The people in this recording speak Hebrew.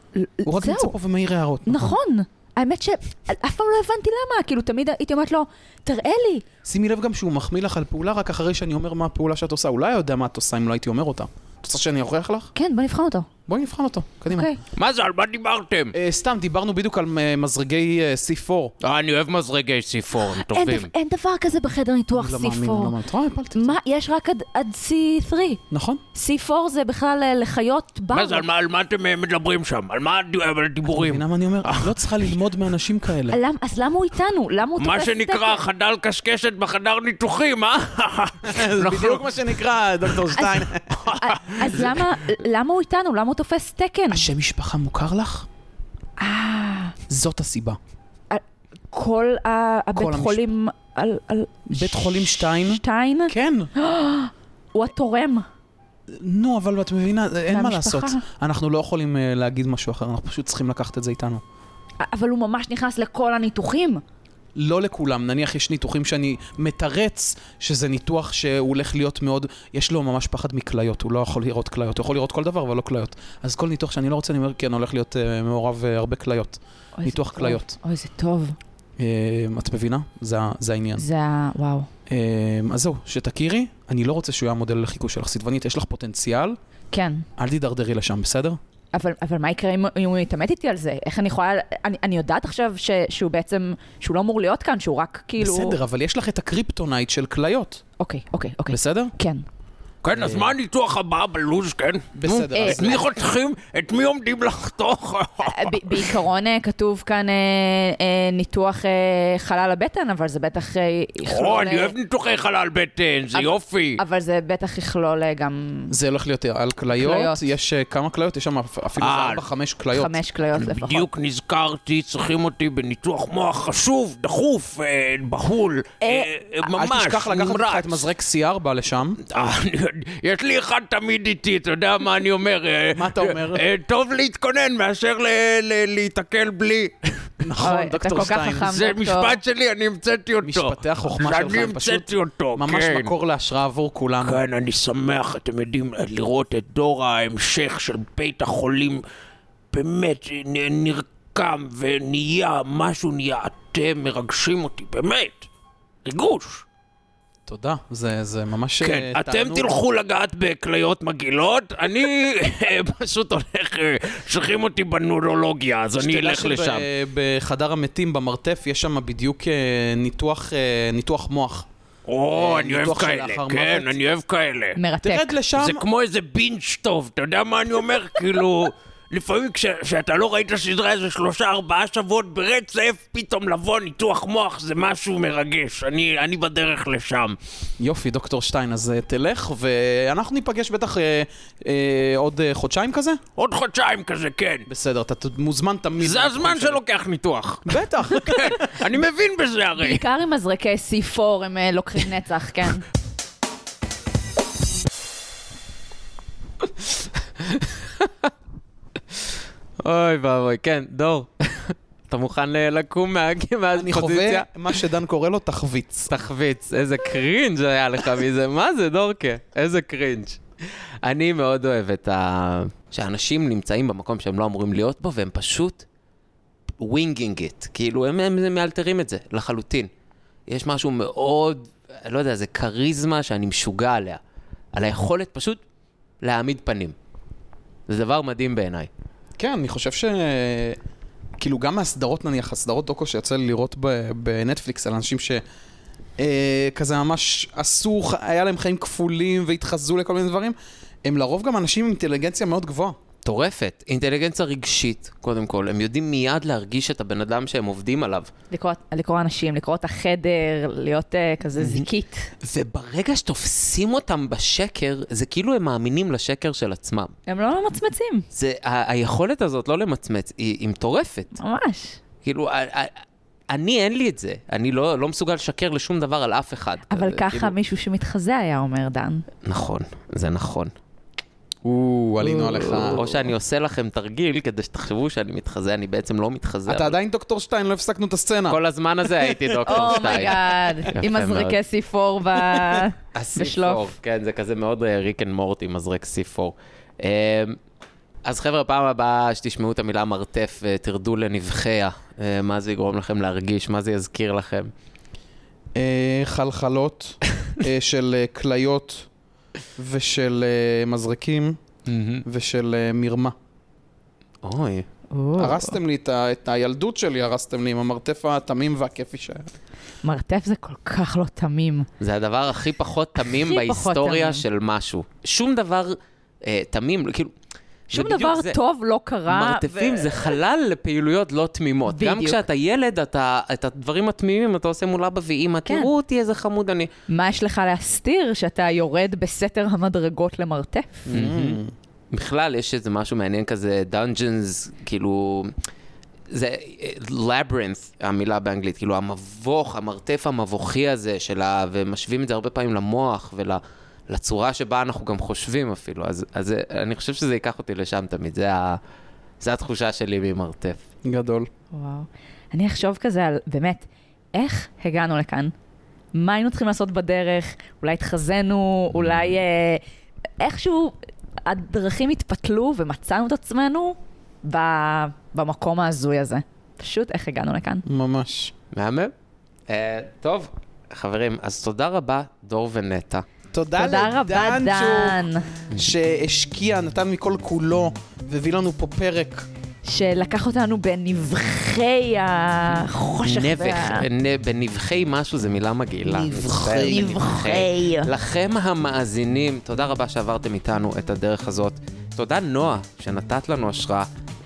ל- הוא רק זהו. נמצא פה ומעיר הערות. נכון. האמת שאף פעם לא הבנתי למה, כאילו תמיד הייתי אומרת לו, תראה לי. שימי לב גם שהוא מחמיא לך על פעולה רק אחרי שאני אומר מה הפעולה שאת עושה. הוא לא היה יודע מה את עושה אם לא הייתי אומר אותה. את רוצה שאני אוכיח לך? כן, בוא נבחן אותו. בואי נבחן אותו, קדימה. אוקיי. מה זה, על מה דיברתם? אה, סתם, דיברנו בדיוק על אה, מזרגי אה, C4. אה, אני אוהב מזרגי ציפור, אה, הם אין, טובים. דב- אוקיי. אין דבר כזה בחדר ניתוח אני לא מאמין, אני לא C4. מאמין. את רואה, הפלתי. מה, יש רק עד, עד C3. נכון. C4 זה בכלל אה, לחיות בר. מה זה, על מה- על מה אתם אה, מדברים שם? על מה הד- על את הדיבורים? מבינה מה אני אה. אומר? את לא צריכה ללמוד מאנשים כאלה. למ, אז למה הוא איתנו? למה הוא מה תופס שנקרא תקן? חדל קשקשת בחדר ניתוחים, אה? נכון. זה אנחנו- בדיוק מה שנקרא, דוקטור שטיין. אה, אז למה, למה הוא איתנו? למה הוא תופס תקן? השם משפחה מוכר לך? אה, זאת הסיבה. כל אה? ה- הבית המשפט. חולים... על, על... בית חולים שטיין? שטיין? כן. הוא התורם. נו, אבל את מבינה, אין מה והמשפחה. לעשות. אנחנו לא יכולים אה, להגיד משהו אחר, אנחנו פשוט צריכים לקחת את זה איתנו. אבל הוא ממש נכנס לכל הניתוחים. לא לכולם, נניח יש ניתוחים שאני מתרץ, שזה ניתוח שהוא הולך להיות מאוד, יש לו ממש פחד מכליות, הוא לא יכול לראות כליות, הוא יכול לראות כל דבר אבל לא כליות. אז כל ניתוח שאני לא רוצה, אני אומר, כן, הולך להיות אה, מעורב אה, הרבה כליות. אוי, ניתוח זה טוב. כליות. אוי, זה טוב. כן. אה, את מבינה? זה, ה- זה העניין. זה ה... וואו. אה, אז זהו, שתכירי, אני לא רוצה שהוא יהיה המודל לחיקוי שלך. סדבנית, יש לך פוטנציאל, כן. אל תידרדרי לשם, בסדר? אבל, אבל מה יקרה אם, אם הוא יתעמת איתי על זה? איך אני יכולה... אני, אני יודעת עכשיו ש, שהוא בעצם... שהוא לא אמור להיות כאן, שהוא רק כאילו... בסדר, אבל יש לך את הקריפטונייט של כליות, אוקיי, אוקיי, אוקיי. בסדר? כן. כן, אז מה הניתוח הבא בלו"ז, כן? בסדר, אה, נו, אז- את מי חותכים? את מי עומדים לחתוך? ב- בעיקרון אה, כתוב כאן אה, אה, ניתוח אה, חלל הבטן, אבל זה בטח אה, יכלול... או, נכון, אני אה, אוהב ניתוחי חלל בטן, זה אבל- יופי. אבל זה בטח יכלול אה, גם זה הולך להיות על כליות, כליות. יש אה, כמה כליות, יש שם אפ- אפילו אה. ארבע, חמש כליות. חמש כליות לפחות. בדיוק נזכרתי, צריכים אותי בניתוח מוח חשוב, דחוף, אה, בהול, אה, אה, ממש, אל תשכח לקחת איתך את נמרץ. מזרק C4 לשם. אה, יש לי אחד תמיד איתי, אתה יודע מה אני אומר? אה, מה אתה אומר? אה, טוב להתכונן מאשר ל- ל- להיתקל בלי. אוי, נכון, אתה דוקטור כל כך שטיין. חכם. זה דוקטור. משפט שלי, אני המצאתי אותו. משפטי החוכמה שלך אני הם פשוט המצאתי אותו, כן. ממש מקור להשראה עבור כולנו. כן, אני שמח, אתם יודעים, לראות את דור ההמשך של בית החולים באמת נ- נרקם ונהיה, משהו נהיה, אתם מרגשים אותי, באמת. ריגוש. תודה, זה זה ממש כן, אה, אתם תענוג. תלכו לגעת בכליות מגעילות, אני אה, פשוט הולך, אה, צריכים אותי בנורולוגיה, אז אני שתדע אלך לשם. שב- בחדר המתים, במרתף, יש שם בדיוק אה, ניתוח, אה, ניתוח מוח. או, אה, אני אוהב ניתוח של כאלה, לאחר כן, מוות. אני אוהב כאלה. מרתק. תרד לשם, זה כמו איזה בינג' טוב, אתה יודע מה אני אומר? כאילו, לפעמים כש- כשאתה לא ראית סדרה איזה שלושה ארבעה שבועות ברצף, פתאום לבוא ניתוח מוח זה משהו מרגש. אני, אני בדרך לשם. יופי, דוקטור שטיין, אז אה, תלך, ואנחנו ניפגש בטח אה, אה, עוד אה, חודשיים כזה? עוד חודשיים כזה, כן. בסדר, אתה ת- מוזמן תמיד. זה הזמן שלוקח ניתוח. בטח. כן, אני מבין בזה הרי. בעיקר עם מזרקי C4 הם אה, לוקחים נצח, כן. אוי ואבוי, כן, דור. אתה מוכן אה, לקום מה- אני מהפוזיציה? חווה מה שדן קורא לו תחביץ. תחביץ, איזה קרינג' היה לך מזה, מה זה דורקה? איזה קרינג'. אני מאוד אוהב את ה... שאנשים נמצאים במקום שהם לא אמורים להיות בו, והם פשוט ווינגינג איט. כאילו, הם, הם, הם מאלתרים את זה לחלוטין. יש משהו מאוד, אני לא יודע, זה כריזמה שאני משוגע עליה. על היכולת פשוט להעמיד פנים. זה דבר מדהים בעיניי. כן, אני חושב ש... כאילו, גם מהסדרות נניח, הסדרות דוקו שיצא לי לראות ב- בנטפליקס על אנשים ש... אה, כזה ממש עשו, ח- היה להם חיים כפולים והתחזו לכל מיני דברים, הם לרוב גם אנשים עם אינטליגנציה מאוד גבוהה. מטורפת. אינטליגנציה רגשית, קודם כל. הם יודעים מיד להרגיש את הבן אדם שהם עובדים עליו. לקרוא, לקרוא אנשים, לקרוא את החדר, להיות אה, כזה זיקית. וברגע שתופסים אותם בשקר, זה כאילו הם מאמינים לשקר של עצמם. הם לא ממצמצים, זה, ה- היכולת הזאת לא למצמץ, היא, היא מטורפת. ממש. כאילו, ה- ה- אני אין לי את זה. אני לא, לא מסוגל לשקר לשום דבר על אף אחד. אבל כזה, ככה כאילו- מישהו שמתחזה היה אומר, דן. נכון, זה נכון. או, עלינו עליך. או שאני עושה לכם תרגיל כדי שתחשבו שאני מתחזה, אני בעצם לא מתחזה. אתה עדיין דוקטור שטיין, לא הפסקנו את הסצנה. כל הזמן הזה הייתי Oh דוקטור שטיין. אומייגאד, יפה עם מזרקי מאוד. C4 ב... הסיפור, בשלוף. כן, זה כזה מאוד אה, ריק אנד מורטי מזרק סיפור. אמ, אז חבר'ה, פעם הבאה שתשמעו את המילה מרתף, אה, תרדו לנבחיה, אה, מה זה יגרום לכם להרגיש, מה זה יזכיר לכם. אה, חלחלות אה, של אה, כליות ושל אה, מזרקים ושל אה, מרמה. אוי, או, הרסתם לי את ה- את הילדות שלי, הרסתם לי עם המרתף התמים והכיפי שהיה. מרתף זה כל כך לא תמים. זה הדבר הכי פחות תמים הכי פחות בהיסטוריה תמים. של משהו. שום דבר אה, תמים, כאילו... זה שום בדיוק דבר זה. טוב לא קרה. מרתפים ו- זה חלל לפעילויות לא תמימות. גם בדיוק. כשאתה ילד, אתה, את הדברים התמימים אתה עושה מול אבא ואימא, כן. תראו אותי איזה חמוד אני. מה יש לך להסתיר שאתה יורד בסתר המדרגות למרתף? בכלל, יש איזה משהו מעניין כזה, Dungeons, כאילו... זה labyrinth, המילה באנגלית, כאילו המבוך, המרתף המבוכי הזה שלה, ומשווים את זה הרבה פעמים למוח ולצורה שבה אנחנו גם חושבים אפילו, אז, אז זה- אני חושב שזה ייקח אותי לשם תמיד, זה, ה, זה התחושה שלי ממרתף. Mm-hmm. גדול. וואו. אני אחשוב כזה על, באמת, איך הגענו לכאן? מה היינו צריכים לעשות בדרך? אולי התחזינו, אולי אה, איכשהו הדרכים התפתלו ומצאנו את עצמנו ב, במקום ההזוי הזה. פשוט איך הגענו לכאן. ממש. מהמם? Uh, טוב, חברים, אז תודה רבה, דור ונטע. תודה, תודה רבה, דן, שהשקיע, נתן מכל כולו, והביא לנו פה פרק. שלקח אותנו בנבחי החושך. נבך, וה- נ- בנבחי משהו זה מילה מגעילה. נבחי. נבחי. נבחי. לכם המאזינים, תודה רבה שעברתם איתנו את הדרך הזאת. תודה נועה שנתת לנו השראה.